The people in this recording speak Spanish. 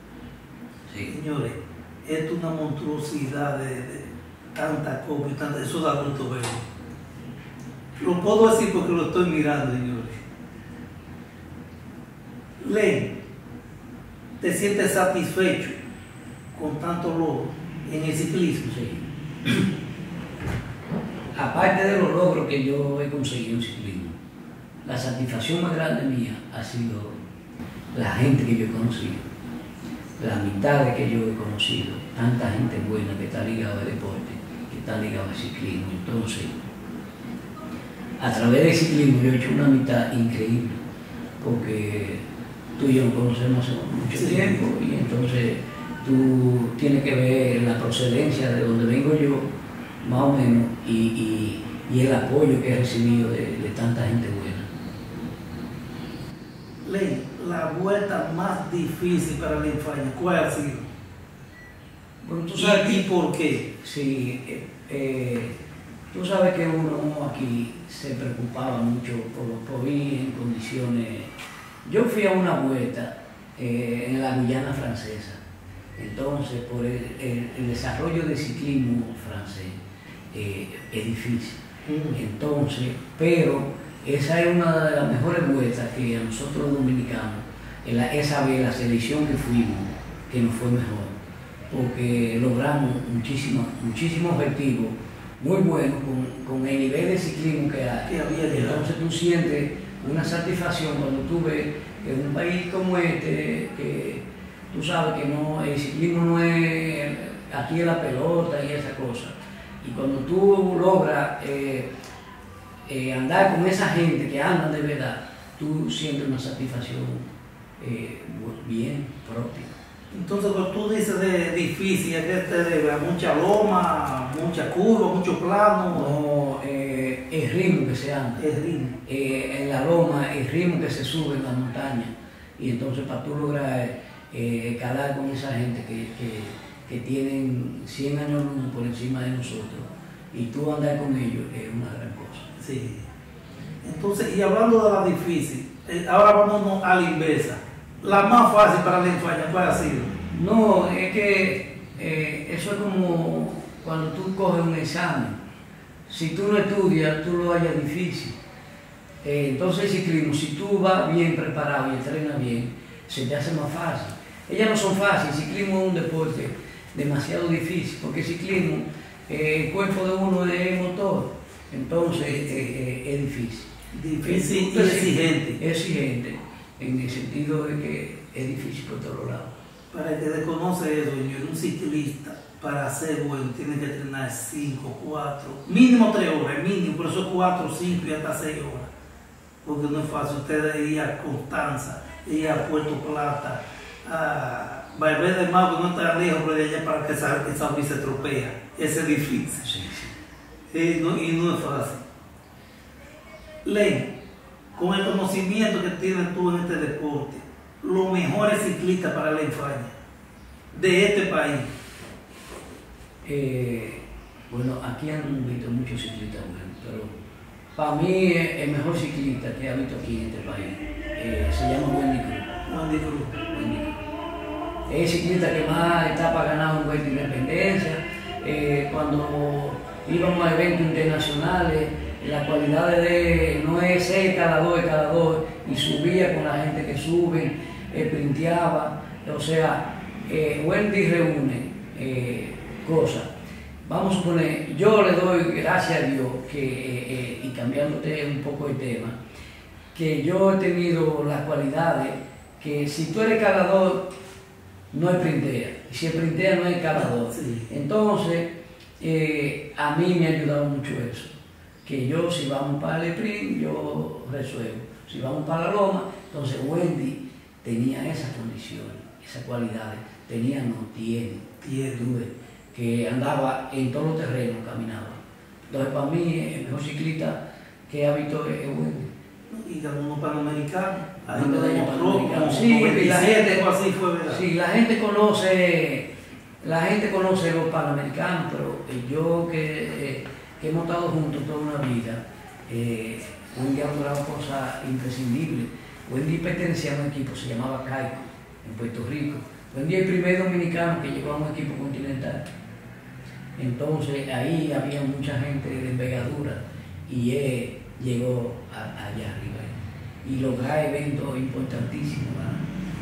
Sí. Señores, esto es una monstruosidad de, de tanta tanta, eso da gusto verlo. Lo puedo decir porque lo estoy mirando, señores. Len, ¿te sientes satisfecho con tanto logro en el ciclismo? Sí. Aparte de los logros que yo he conseguido en ciclismo, la satisfacción más grande mía ha sido la gente que yo he conocido, las amistades que yo he conocido, tanta gente buena que está ligada al deporte, que está ligada al ciclismo. Entonces, a través del ciclismo yo he hecho una amistad increíble, porque tú y yo nos conocemos hace mucho tiempo y entonces tú tienes que ver la procedencia de donde vengo yo, más o menos, y, y- y el apoyo que he recibido de, de tanta gente buena. Len, la vuelta más difícil para la Faña, ¿cuál ha sido? Bueno, tú ¿Y, sabes y que, por qué? sí, eh, eh, tú sabes que uno aquí se preocupaba mucho por, por ir en condiciones. Yo fui a una vuelta eh, en la Guyana francesa, entonces por el, el- el desarrollo del ciclismo francés eh, es difícil. Mm. Entonces, pero esa es una de las mejores vueltas que a nosotros dominicanos, en la- esa vez la selección que fuimos, que nos fue mejor, porque logramos muchísimos, muchísimos objetivos muy buenos con, con el nivel de ciclismo que hay. Entonces tú sientes una satisfacción cuando tú ves que un país como este, que tú sabes que no, el ciclismo no es aquí es la pelota y esa cosa. Y cuando tú logras eh, eh, andar con esa gente que anda de verdad, tú sientes una satisfacción eh, bien propia. Entonces, cuando tú dices de difícil, ¿a qué te debe? ¿A mucha loma, mucha curva, mucho plano? No, el ritmo que se anda. El ritmo. Eh, en la loma, el ritmo que se sube en la montaña. Y entonces para tú lograr eh, calar con esa gente que, que- que tienen 100 años por encima de nosotros y tú andar con ellos es una gran cosa. Sí. Entonces, y hablando de la difícil, eh, ahora vámonos a la inversa. La más fácil para la infancia, ¿cuál ha sido? No, es que eh, eso es como cuando tú coges un examen. Si tú no estudias, tú lo hallas difícil. Eh, entonces el ciclismo, si tú vas bien preparado y entrenas bien, se te hace más fácil. Ellas no son fáciles, el ciclismo es un deporte demasiado difícil, porque el ciclismo, eh, el cuerpo de uno es motor, entonces eh, es difícil. Difícil y exigente. Exigente, en el sentido de que es difícil por todos lados. Para el que desconoce eso, señor, un ciclista, para ser bueno, tiene que entrenar 5, 4, mínimo 3 horas, mínimo, por eso 4, 5 y hasta 6 horas. Porque no es fácil, usted ir a Constanza, ir a Puerto Plata, a Valverde que no está lejos, pero de allá para que esa, esa se tropea. Ese es difícil. Sí, sí. Eh, no- y no es fácil. Len, con el conocimiento que tienes tú en este deporte, los mejores ciclistas para la infancia de este país. Eh, bueno, aquí han visto muchos ciclistas buenos, pero para mí el mejor ciclista que ha visto aquí en este país eh, se llama Wendy Cruz. Wendy Cruz. Wendy Cruz. Es el ciclista que más etapas ha ganado en Vuelta Independencia. Eh, cuando íbamos a eventos internacionales, la cualidad de no es ser cada dos, cada dos, y subía con la gente que sube, eh, printeaba. O sea, Wendy reúne cosas. Vamos a suponer, yo le doy gracias a Dios que, eh, eh, y cambiándote un poco el tema, que yo he tenido las cualidades que si tú eres calador, no es printea. Y si es printea, no es calador. Sí. Entonces, eh, a mí me ha ayudado mucho eso. Que yo, si vamos para el sprint, yo resuelvo. Si vamos para la loma, entonces Wendy tenía esas condiciones, esas cualidades. Tenía, no tiene. Tiene. Que andaba en todos los terrenos, caminaba. Entonces, para mí, el mejor ciclista que ha visto es Wendy. Y ganó unos panamericanos. Ahí demostró como. Sí, la 97 gente- o así fue, ¿verdad? Sí, la gente conoce, la gente conoce los panamericanos, pero yo que, eh, que hemos estado juntos toda una vida, eh, Wendy ha logrado cosas imprescindibles. Wendy pertenecía a un equipo, se llamaba Caico, en Puerto Rico. Wendy es el primer dominicano que llegó a un equipo continental. Entonces ahí había mucha gente de envergadura y él llegó a- allá arriba y lograr eventos importantísimos.